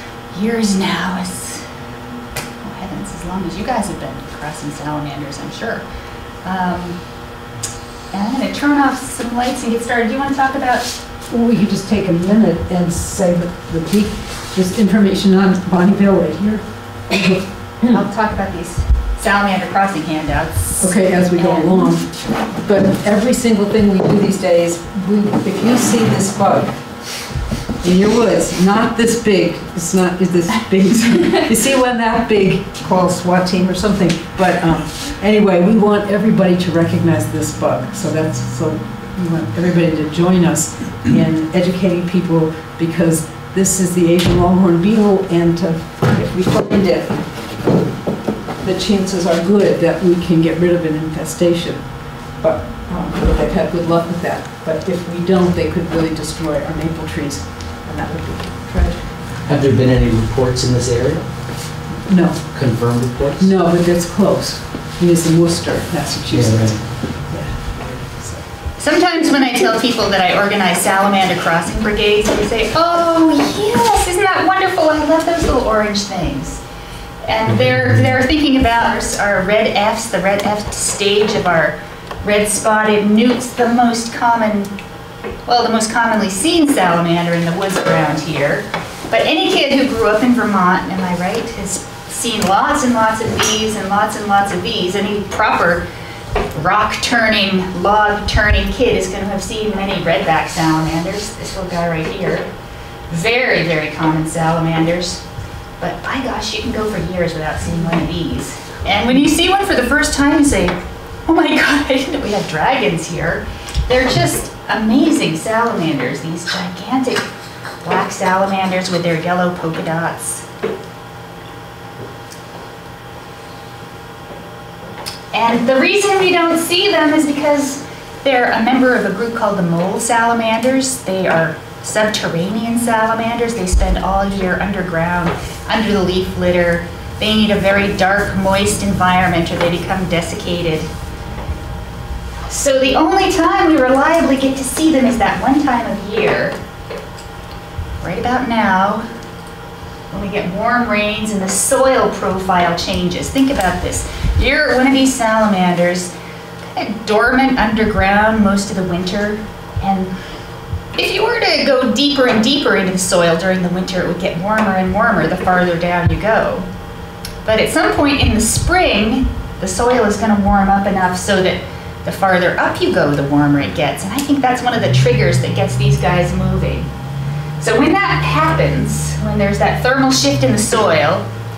years now. As, oh heavens, as long as you guys have been crossing salamanders, I'm sure. Um, and I'm going to turn off some lights and get started. Do you want to talk about Well, we could just take a minute and say the, the peak, there's information on Bonnyvale right here. I'll talk about these salamander crossing handouts. Okay, as we go along. But every single thing we do these days, we, if you see this bug in your woods, not this big, it's not this big. You see one that big, call SWAT team or something. But, um, anyway, we want everybody to recognize this bug. So that's, so we want everybody to join us in educating people because this is the Asian longhorn beetle and to, if we find it, the chances are good that we can get rid of an infestation. But um, they've had good luck with that. But if we don't, they could really destroy our maple trees, and that would be tragic. Have there been any reports in this area? No, Confirmed reports? no, but that's close. It's in Worcester, Massachusetts. Yeah, Yeah. So- Sometimes when I tell people that I organize salamander crossing brigades, they say, oh, yes, isn't that wonderful? I love those little orange things. And they're, they're thinking about our, our red efts, the red eft stage of our red spotted newts, the most common, well, the most commonly seen salamander in the woods around here. But any kid who grew up in Vermont, am I right, has seen lots and lots of these and lots and lots of these. Any proper rock turning, log turning kid is going to have seen many redback salamanders. This little guy right here. Very, very common salamanders. But by gosh, you can go for years without seeing one of these. And when you see one for the first time, you say, oh my god, I didn't know we had dragons here. They're just amazing salamanders, these gigantic black salamanders with their yellow polka dots. And the reason we don't see them is because they're a member of a group called the mole salamanders. They are subterranean salamanders. They spend all year underground, under the leaf litter. They need a very dark, moist environment or they become desiccated. So the only time we reliably get to see them is that one time of year, right about now, when we get warm rains and the soil profile changes. Think about this. You're one of these salamanders, kind of dormant underground most of the winter, and if you were to go deeper and deeper into the soil during the winter, it would get warmer and warmer the farther down you go. But at some point in the spring, the soil is going to warm up enough so that the farther up you go, the warmer it gets. And I think that's one of the triggers that gets these guys moving. So when that happens, when there's that thermal shift in the soil,